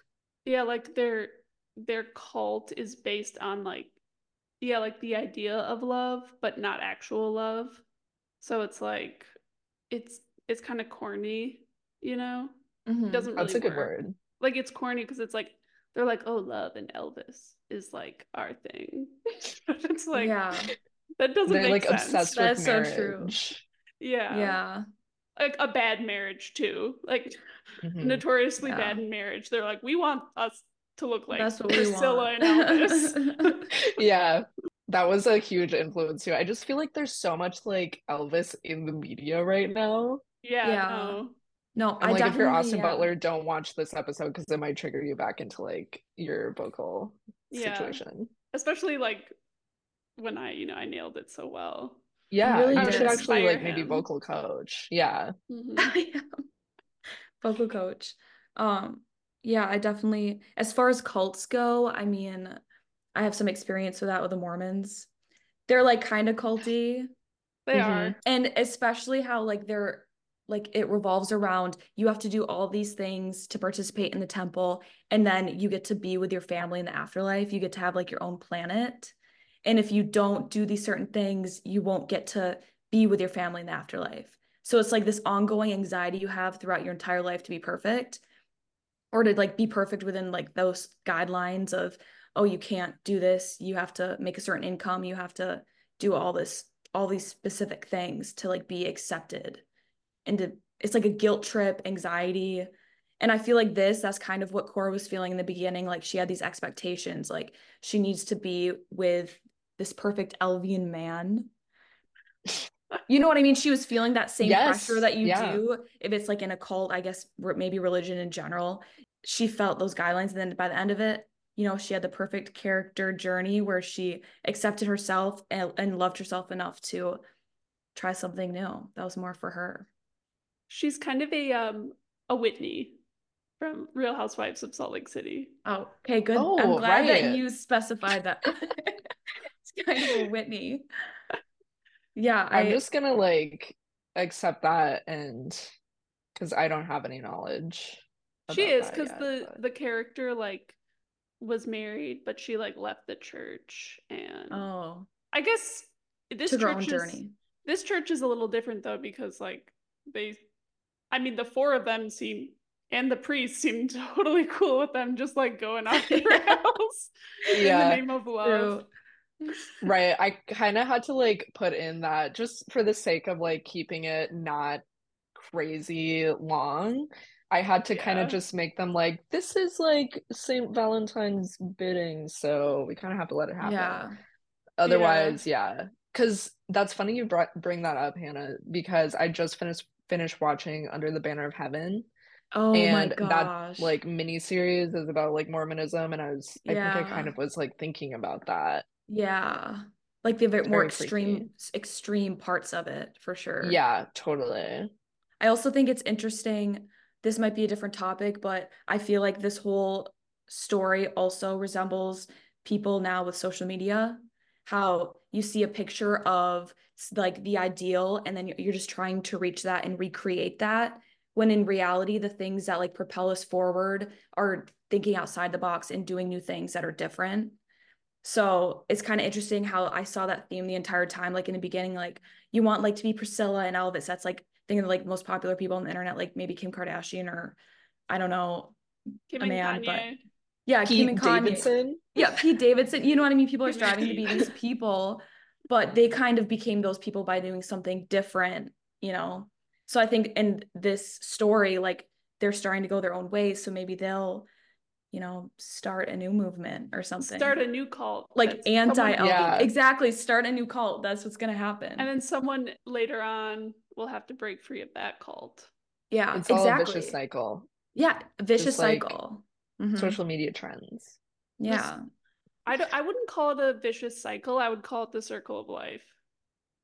Yeah, like their their cult is based on like yeah, like the idea of love, but not actual love. So it's like it's it's kind of corny, you know? It Mhm. doesn't That's a good work. word. Like it's corny because it's like they're like, oh, love and Elvis is like our thing. But it's like Yeah. that doesn't They're make like sense. obsessed That's with so true. Yeah. Yeah. Like a bad marriage too. Like Mhm. notoriously Yeah. bad in marriage. They're like, we want us to look like That's what we Priscilla want. and Elvis. Yeah, that was a huge influence too. I just feel like there's so much like Elvis in the media right now. Yeah, Yeah. no. No, And I like if you're Austin yeah. Butler, don't watch this episode because it might trigger you back into like your vocal Yeah. situation. Especially like when I, you know, I nailed it so well. Yeah, really you should actually inspire like maybe vocal coach. Yeah. Mhm. Vocal coach. Um, yeah, I definitely, as far as cults go, I mean, I have some experience with that with the Mormons. They're like kind of culty, They Mhm. are. and especially how like they're like it revolves around you have to do all these things to participate in the temple, and then you get to be with your family in the afterlife. You get to have like your own planet. And if you don't do these certain things, you won't get to be with your family in the afterlife. So it's like this ongoing anxiety you have throughout your entire life to be perfect or to like be perfect within like those guidelines of, oh, you can't do this. You have to make a certain income. You have to do all this, all these specific things to like be accepted. And to, it's like a guilt trip, anxiety. And I feel like this, that's kind of what Cora was feeling in the beginning. Like she had these expectations, like she needs to be with this perfect Elvian man. You know what I mean? She was feeling that same Yes, pressure that you yeah. do if it's like in a cult, I guess maybe religion in general. She felt those guidelines, and then by the end of it, you know, she had the perfect character journey where she accepted herself and, and loved herself enough to try something new. That was more for her. She's kind of a um a Whitney from Real Housewives of Salt Lake City. Oh, okay, good. Oh, I'm glad that you specified that. it's kind of a Whitney. Yeah, I'm I just gonna like accept that and because I don't have any knowledge. She is because the but- the character like was married, but she like left the church and oh I guess this took her church is journey. this church is a little different though because like they I mean the four of them seem and the priest seem totally cool with them just like going off the Yeah. rails in the name of love. Right. I kind of had to like put in that just for the sake of like keeping it not crazy long. I had to kind of just make them like, this is like St. Valentine's bidding, so we kind of have to let it happen. Yeah. Otherwise, yeah. Because that's funny you brought bring that up, Hannah, because I just finished finished watching Under the Banner of Heaven, Oh and my that like mini series is about like Mormonism, and I was I think I kind of was like thinking about that. yeah. Like the more extreme freaky. extreme parts of it for sure. Yeah, totally. I also think it's interesting. This might be a different topic, but I feel like this whole story also resembles people now with social media. How you see a picture of like the ideal, and then you're just trying to reach that and recreate that. When in reality, the things that like propel us forward are thinking outside the box and doing new things that are different. So it's kind of interesting how I saw that theme the entire time. Like in the beginning, like you want like to be Priscilla and Elvis. That's like thinking of like most popular people on the internet, like maybe Kim Kardashian or I don't know. Kim A man, but- Kanye. Yeah, Kim Pete and Kanye. Davidson. Yeah, Pete Davidson. You know what I mean? People are striving to be these people, but they kind of became those people by doing something different, you know? So I think in this story, like they're starting to go their own ways. So maybe they'll, you know, start a new movement or something. Start a new cult. like anti someone- LB. Yeah. Exactly. Start a new cult. That's what's gonna happen. And then someone later on will have to break free of that cult. yeah, It's all a exactly. vicious cycle. Yeah, vicious Just like cycle. Mhm. Social media trends. Yeah. I don't I wouldn't call it a vicious cycle. I would call it the circle of life.